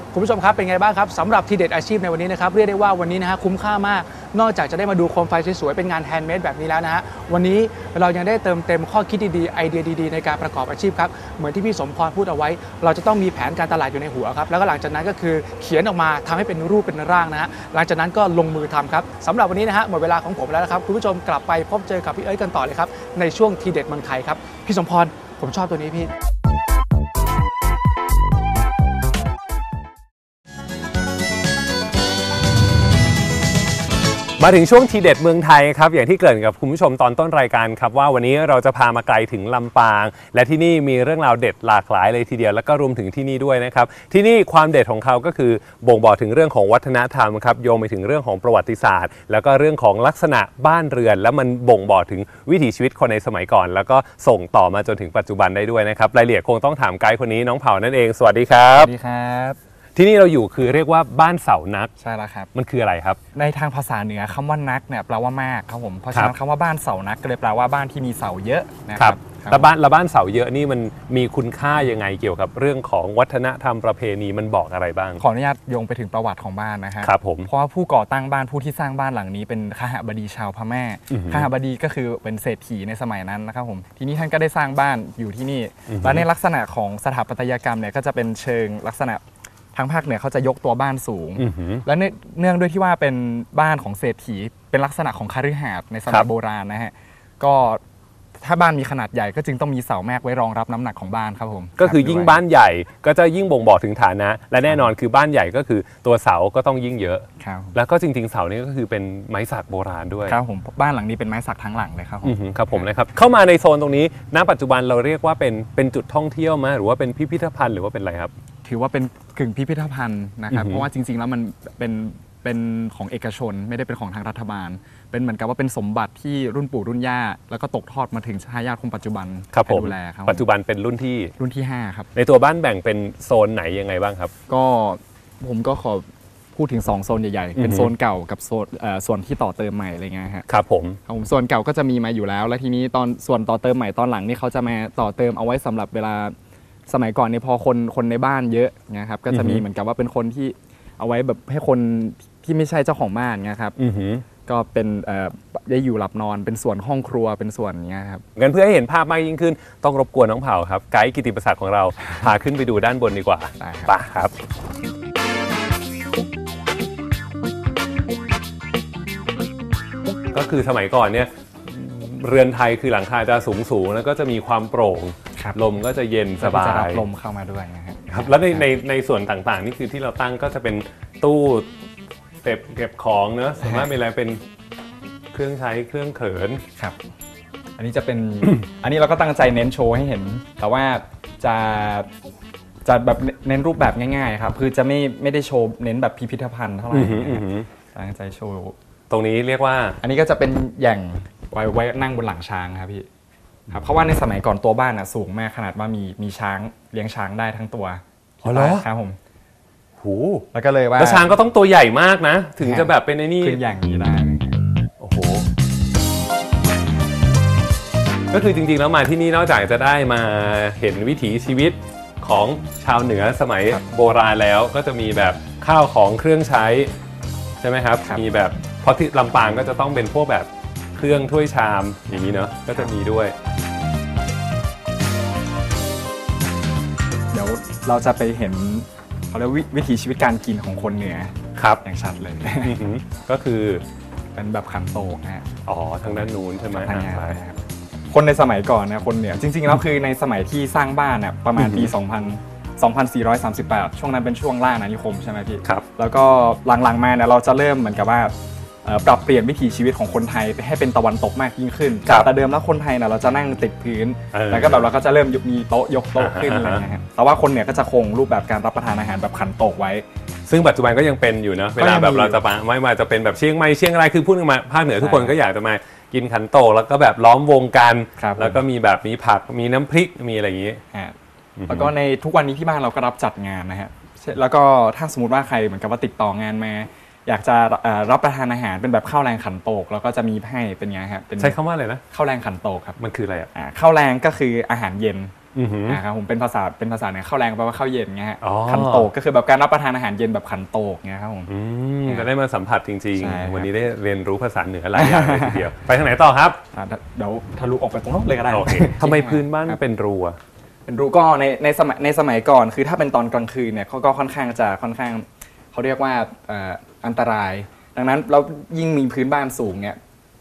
คุณผู้ชมครับเป็นไงบ้างครับสำหรับทีเด็ดอาชีพในวันนี้นะครับเรียกได้ว่าวันนี้นะฮะคุ้มค่ามาก นอกจากจะได้มาดูโคมไฟสวยๆเป็นงานแฮนด์เมดแบบนี้แล้วนะฮะวันนี้เรายังได้เติมเต็มข้อคิดดีๆไอเดียดีๆในการประกอบอาชีพครับเหมือนที่พี่สมพรพูดเอาไว้ เราจะต้องมีแผนการตลาดอยู่ในหัวครับแล้วก็หลังจากนั้นก็คือเขียนออกมาทำให้เป็นรูปเป็นร่างนะฮะหลังจากนั้นก็ลงมือทำครับสำหรับวันนี้นะฮะหมดเวลาของผมแล้วนะครับคุณผู้ชมกลับไปพบเจอกับพี่เอ้ยกันต่อเลยครับในช่วงทีเด็ดเมืองไทยครับพี่สมพรผมชอบตัวนี้พี่ มาถึงช่วงทีเด็ดเมืองไทยครับอย่างที่เกริ่นกับคุณผู้ชมตอนต้นรายการครับว่าวันนี้เราจะพามาไกลถึงลำปาง และที่นี่มีเรื่องราวเด็ดหลากหลายเลยทีเดียวแล้วก็รวมถึงที่นี่ด้วยนะครับที่นี่ความเด็ดของเขาก็คือบ่งบอกถึงเรื่องของวัฒนธรรมครับโยงไปถึงเรื่องของประวัติศาสตร์ แล้วก็เรื่องของลักษณะบ้านเรือน แล้วมันบ่งบอกถึงวิถีชีวิตคนในสมัยก่อน แล้วก็ส่งต่อมาจนถึงปัจจุบันได้ด้วยนะครับรายละเอียดคงต้องถามไกด์คนนี้น้องเผานั่นเอง สวัสดีครับสวัสดีครับ ที่นี่เราอยู่คือเรียกว่าบ้านเสานัก ใช่แล้วครับ มันคืออะไรครับ ในทางภาษาเหนือคำว่านักเนี่ยแปลว่ามากครับผมเพราะฉะนั้นคำว่าบ้านเสานักก็เลยแปลว่าบ้านที่มีเสาเยอะนะคครัรับบครับแล้วบ้านแล้วบ้านเสาเยอะนี่มันมีคุณค่ายังไงเกี่ยวกับเรื่องของวัฒนธรรมประเพณีมันบอกอะไรบ้าง ขออนุญาตโยงไปถึงประวัติของบ้านนะฮะครับผมเพราะว่าผู้ก่อตั้งบ้านผู้ที่สร้างบ้านหลังนี้เป็นขหบดีชาวพม่าอือหือขหบดีก็คือเป็นเศรษฐีในสมัยนั้นนะครับผมทีนี้ท่านก็ได้สร้างบ้านอยู่ที่นี่ อือหือและในลักษณะของสถาปัตยกรรมเนี่ยก็จะเป็นเชิงลักษณะ ทางภาคเหนือเขาจะยกตัวบ้านสูงอือหือและเนื่องเนื่องด้วยที่ว่าเป็นบ้านของเศรษฐี เป็นลักษณะของคฤหาสน์ในสคมัรัยบโบราณนะฮะก็ถ้าบ้านมีขนาดใหญ่ก็จึงต้องมีเสาแมกไว้รองรับน้ำหนักของบ้านครับผม ก็คือยิ่งด้วยบ้านใหญ่ก็จะยิ่งบ่งบอกถึงฐานะ และแน่นอนคือบ้านใหญ่ก็คือตัวเสาก็ต้องยิ่งเยอะครับแล้วก็จริงๆเสานี่ก็คือเป็นไม้สักโบราณด้วยครับผมบ้านหลังนี้เป็นไม้สักทั้งหลังเลยครับผมอือหือครับผมนะครับเข้ามาในโซนตรงนี้ณปัจจุบันเราเรียกว่าเป็นเป็นจุดท่องเที่ยวไหมหรือว่าเป็นพิพิธภัณฑ์หรือว่าเป็นอะไรครับ ถือว่าเป็นกึ่ งพิพิธภัณฑ์นะครับอือหือเพราะว่าจริง ๆ แล้วมันเป็นเป็นของเอกชนไม่ได้เป็นของทางรัฐบาล เป็นเหมือนกับว่าเป็นสมบัติที่รุ่นปู่รุ่นย่า แล้วก็ตกทอดมาถึงทายาทคนปัจจุบันครับผมให้ดูแลครับปัจจุบันเป็นรุ่นที่รุ่นที่ห้าครับ ในตัวบ้านแบ่งเป็นโซนไหนยังไงบ้างครับ ก็ผมก็ขอพูดถึง 2 โซนใหญ่ๆ เป็นอือฮึโซนเก่ากับโซนเอ่อส่วนที่ต่อเติมใหม่อะไรเงี้ยฮะครับผมครับผมส่วนเก่าก็จะมีมาอยู่แล้ว แล้วทีนี้ตอนส่วนต่อเติมใหม่ตอนหลังนี่เขาจะมาต่อเติมเอาไว้สำหรับเวลา สมัยก่อนเนี่ยพอคนคนในบ้านเยอะนะครับก็จะมีอือฮึเหมือนกับว่าเป็นคนที่เอาไว้แบบให้คนที่ไม่ใช่เจ้าของบ้านเงี้ยครับอือหือก็เป็นเอ่อได้อยู่หลับนอนเป็นส่วนห้องครัวเป็นส่วนเงี้ยครับงั้นเพื่อให้เห็นภาพมากยิ่งขึ้น ต้องรบกวนน้องเผาครับไกด์กิติประศักดิ์ของเราพาขึ้นไปดูด้านบนดีกว่าได้ครับไปครับก็คือสมัยก่อนเนี่ยเรือนไทยคือหลังคาจะสูงสูงๆแล้วก็จะมีความโปร่ง ครับลมก็จะเย็นสบาเพื่อที่จะรัยบลมเข้ามาด้วยนะฮะครับแล้วในในในส่วนต่างๆ นี่คือที่เราตั้งก็จะเป็นตู้เก็บเก็บของเนอะส่วนมากเป็นอะไรเป็นเครื่องใช้เครื่องเขินครับ อันนี้จะเป็นอันนี้เราก็ตั้งใจเน้นโชว์ให้เห็น แต่ว่าจะจะแบบเน้นรูปแบบง่ายๆครับคือจะไม่ไม่ได้โชว์เน้นแบบพิพิธภัณฑ์เท่าไหร่อือหือนะอือฮะหือตั้งใจโชว์ ตรงนี้เรียกว่า อันนี้ก็จะเป็นแหย่งไว้ไว้นั่งบนหลังช้างครับพี่ ครับเพราะว่าในสมัยก่อนตัวบ้านอะสูงมากขนาดว่ามีมีช้างเลี้ยงช้างได้ทั้งตัวอ๋อเหรอ ครับผมหูแล้วก็เลยว่าแล้วช้างก็ต้องตัวใหญ่มากนะ ถึงจะแบบเป็นไอ้นี่ขึ้นอย่างนี้ได้โอ้โหก็คือจริงๆแล้วมาที่นี่นอกจากจะได้มาเห็นวิถีชีวิตของชาวเหนือสมัยโบราณแล้วก็จะมีแบบข้าวของเครื่องใช้ใช่ไหมครับ มีแบบเพราะที่ลำปางก็จะต้องเป็นพวกแบบเครื่องถ้วยชามอย่างนี้เนาะก็จะมีด้วย เดี๋ยวเราจะไปเห็นเขาเรียกวิวิถีชีวิตการกินของคนเหนือครับอย่างชัดเลย อือหือก็คือเป็นแบบขันโตกนะฮะ อ๋อทางด้านนู้นใช่ไหมทางงานอ่านะครับคนในสมัยก่อนนะคนเหนือจริงๆแล้วคือในสมัยที่สร้างบ้านเนี่ยประมาณปี 2000 2438 ช่วงนั้นเป็นช่วงล่าอาณานิคมใช่ไหมพี่ ครับ แล้วก็หลังๆมาเนี่ยเราจะเริ่มเหมือนกับว่าเอ่อ ปรับเปลี่ยนวิถีชีวิตของคนไทยไปให้เป็นตะวันตกมากยิ่งขึ้นครับจากแต่เดิมแล้วคนไทยเนี่ยเราจะนั่งติดพื้นเออแล้วก็แบบเราก็จะเริ่มมีโต๊ะยกโต๊ะขึ้นอ่าอะไรฮะเงี้ยฮะแต่ว่าคนเนี่ยก็จะคงรูปแบบการรับประทานอาหารแบบขันโตกไว้ ซึ่งปัจจุบันก็ยังเป็นอยู่นะเวลาแบบเราจะมาไม่ว่าจะเป็นแบบเชียงใหม่เชียงรายคือพูดกันมาภาคเหนือทุกคนใช่ก็อยากจะมากินขันโตกแล้วก็แบบล้อมวงกันครับแล้วก็มีแบบมีผักมีน้ำพริกมีอะไรอย่างนี้ฮะแล้วก็ในทุกวันนี้ที่บ้านเราก็รับจัดงานนะฮะเช่นแล้วก็ถ้าสมมติว่าใครเหมือนกับว่าติดต่องานมา อยากจะเอ่อรับประทานอาหารเป็นแบบข้าวแรงขันโตก แล้วก็จะมีให้เป็นไงฮะเป็นใช้คำว่าอะไรนะข้าวแรงขันโตกครับมันคืออะไรอะอ่าข้าวแรงก็คืออาหารเย็นอือหือนะครับผมเป็นภาษาเป็นภาษาเนี่ยข้าวแรงแปลว่าข้าวเย็นไงฮะอ๋อขันโตกก็คือแบบการรับประทานอาหารเย็นแบบขันโตกเงี้ยครับผมอืมจะได้มาสัมผัสจริงใช่ครับๆวันนี้ได้เรียนรู้ภาษาเหนือหลายอย่างเลยทีเดียว ไปทางไหนต่อครับอ่าเดี๋ยวทะลุออกไปตรงโน้นเลยก็ได้โอเคทำไมพื้นบ้านครับเป็นรูอะเป็นรูก็ในในสมัยในสมัยก่อนคือถ้าเป็นตอนกลางคืนเนี่ยเขาก็ค่อนข้างจะค่อนข้าง เขาเรียกว่าเอ่ออันตราย ดังนั้นเรายิ่งมีพื้นบ้านสูงเนี่ย